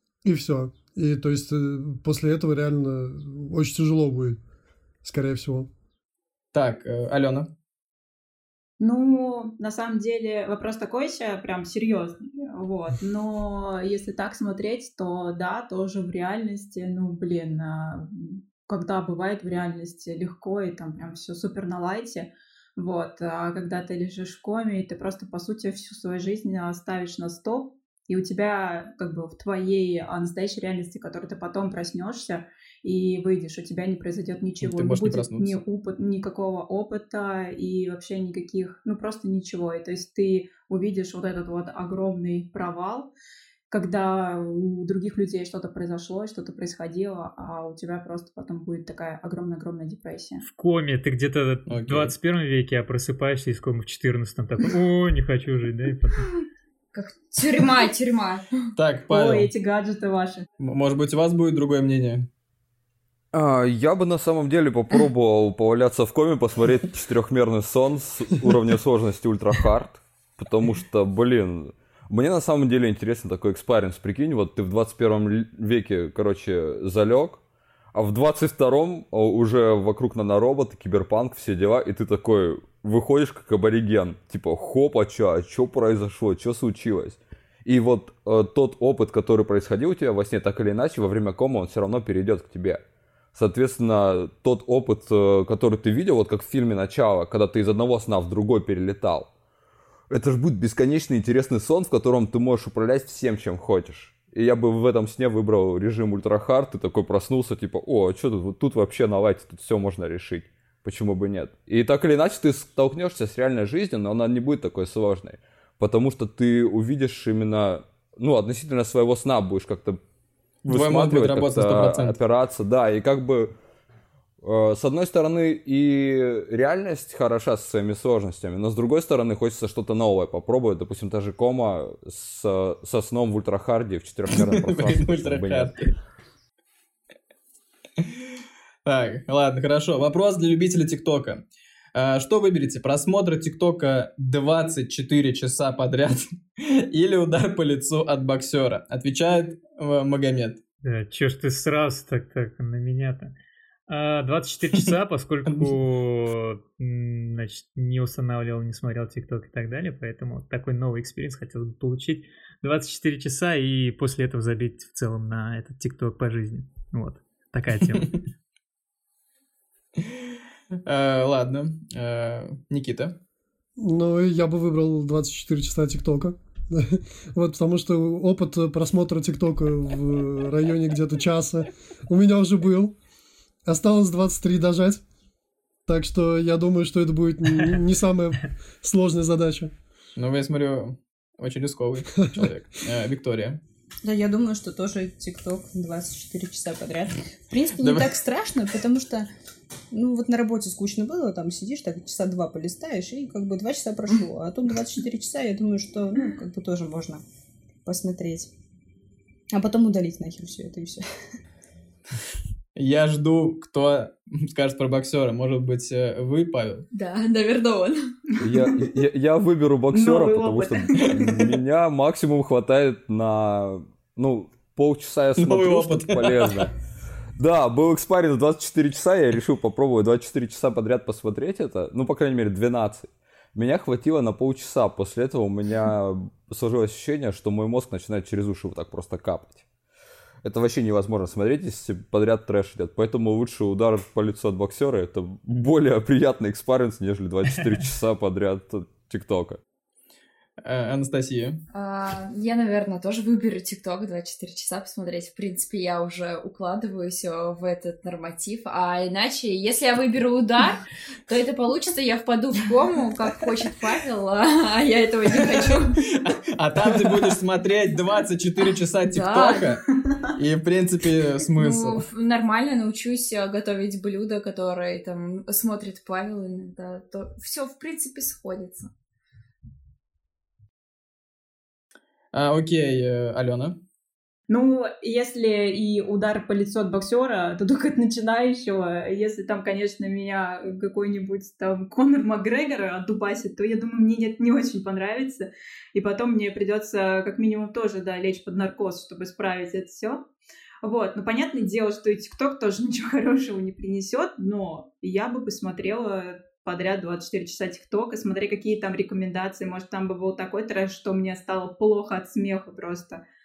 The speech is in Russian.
и все. И то есть э, после этого реально очень тяжело будет, скорее всего. Так, э, Алена. Ну, на самом деле, вопрос такой себе прям серьезный, вот. Но если так смотреть, то да, тоже в реальности, ну, блин, а, когда бывает в реальности легко и там прям все супер на лайте, вот, а когда ты лежишь в коме, и ты просто, по сути, всю свою жизнь ставишь на стоп, и у тебя как бы в твоей а, настоящей реальности, в которой ты потом проснешься и выйдешь, у тебя не произойдет ничего, ты не будет не ни опыт, никакого опыта и вообще никаких, ну просто ничего. И то есть ты увидишь вот этот вот огромный провал, когда у других людей что-то произошло, что-то происходило, а у тебя просто потом будет такая огромная-огромная депрессия. В коме ты где-то okay. в 21 веке, а просыпаешься из комы в 14 такой, о, не хочу жить, да, и потом... Как тюрьма, тюрьма. Так, Павел. Ой, эти гаджеты ваши. Может быть, у вас будет другое мнение? А, я бы на самом деле попробовал поваляться в коме, посмотреть четырехмерный сон с уровня сложности ультра хард, потому что, блин, мне на самом деле интересен такой экспириенс. Прикинь, вот ты в 21 веке, короче, залег, а в 22-м а, уже вокруг нанороботы, киберпанк, все дела, и ты такой выходишь как абориген. Типа, хоп, а чё, а чё произошло, что случилось? И вот э, тот опыт, который происходил у тебя во сне, так или иначе, во время кома он все равно перейдет к тебе. Соответственно, тот опыт, э, который ты видел, вот как в фильме «Начало», когда ты из одного сна в другой перелетал, это же будет бесконечно интересный сон, в котором ты можешь управлять всем, чем хочешь. И я бы в этом сне выбрал режим ультрахард, и такой проснулся, типа, о, а что тут, тут вообще на лайте, тут все можно решить. Почему бы нет? И так или иначе ты столкнешься с реальной жизнью, но она не будет такой сложной. Потому что ты увидишь именно, ну, относительно своего сна будешь как-то высматривать, как-то опираться, да, и как бы Э, с одной стороны, и реальность хороша со своими сложностями, но с другой стороны, хочется что-то новое попробовать. Допустим, та же кома с, со сном в ультрахарде в четырехмерном пространстве. Так, ладно, хорошо. Вопрос для любителей ТикТока. А, что выберете? Просмотр ТикТока 24 часа подряд или удар по лицу от боксера? Отвечает э, Магомед. Да, чё ж ты сразу так, так на меня-то? 24 а, часа, поскольку значит, не устанавливал, не смотрел ТикТок и так далее, поэтому такой новый экспириенс хотел бы получить 24 часа и после этого забить в целом на этот ТикТок по жизни. Вот, такая тема. А, ладно, а, Никита. Ну, я бы выбрал 24 часа ТикТока. Вот, потому что опыт просмотра ТикТока в районе где-то часа у меня уже был. Осталось 23 дожать. Так что я думаю, что это будет не самая сложная задача. Ну, я смотрю, очень рисковый человек. Э, Виктория. Да, я думаю, что тоже ТикТок 24 часа подряд. В принципе, не так страшно, потому что, ну, вот на работе скучно было, там сидишь, так часа два полистаешь, и как бы два часа прошло. А тут 24 часа, я думаю, что, ну, как бы тоже можно посмотреть. А потом удалить нахер все это и все. Я жду, кто скажет про боксера. Может быть, э, вы, Павел? Да, наверное, он. Я, я, я выберу боксера, Новый потому опыт. что меня максимум хватает на, ну, полчаса я смотрю, Новый опыт. полезно. Да, был экспарин 24 часа, я решил попробовать 24 часа подряд посмотреть это, ну, по крайней мере, 12. Меня хватило на полчаса, после этого у меня сложилось ощущение, что мой мозг начинает через уши вот так просто капать это вообще невозможно смотреть, если подряд трэш идет. Поэтому лучше удар по лицу от боксера это более приятный экспириенс, нежели 24 часа подряд ТикТока. Э, Анастасия? А, я, наверное, тоже выберу ТикТок 24 часа посмотреть. В принципе, я уже укладываюсь в этот норматив. А иначе, если я выберу удар, то это получится, я впаду в кому, как хочет Павел, а я этого не хочу. А там ты будешь смотреть 24 часа ТикТока, и, в принципе, смысл. Ну, нормально научусь готовить блюда, которые там смотрит Павел иногда. То все, в принципе, сходится. А, окей, э, Алена. Ну, если и удар по лицу от боксера, то только от начинающего. Если там, конечно, меня какой-нибудь там Конор Макгрегор отдубасит, то я думаю, мне это не очень понравится. И потом мне придется как минимум тоже, да, лечь под наркоз, чтобы исправить это все. Вот, ну, понятное дело, что и ТикТок тоже ничего хорошего не принесет, но я бы посмотрела подряд 24 часа ТикТок и смотри, какие там рекомендации. Может, там бы был такой трэш, что мне стало плохо от смеха просто.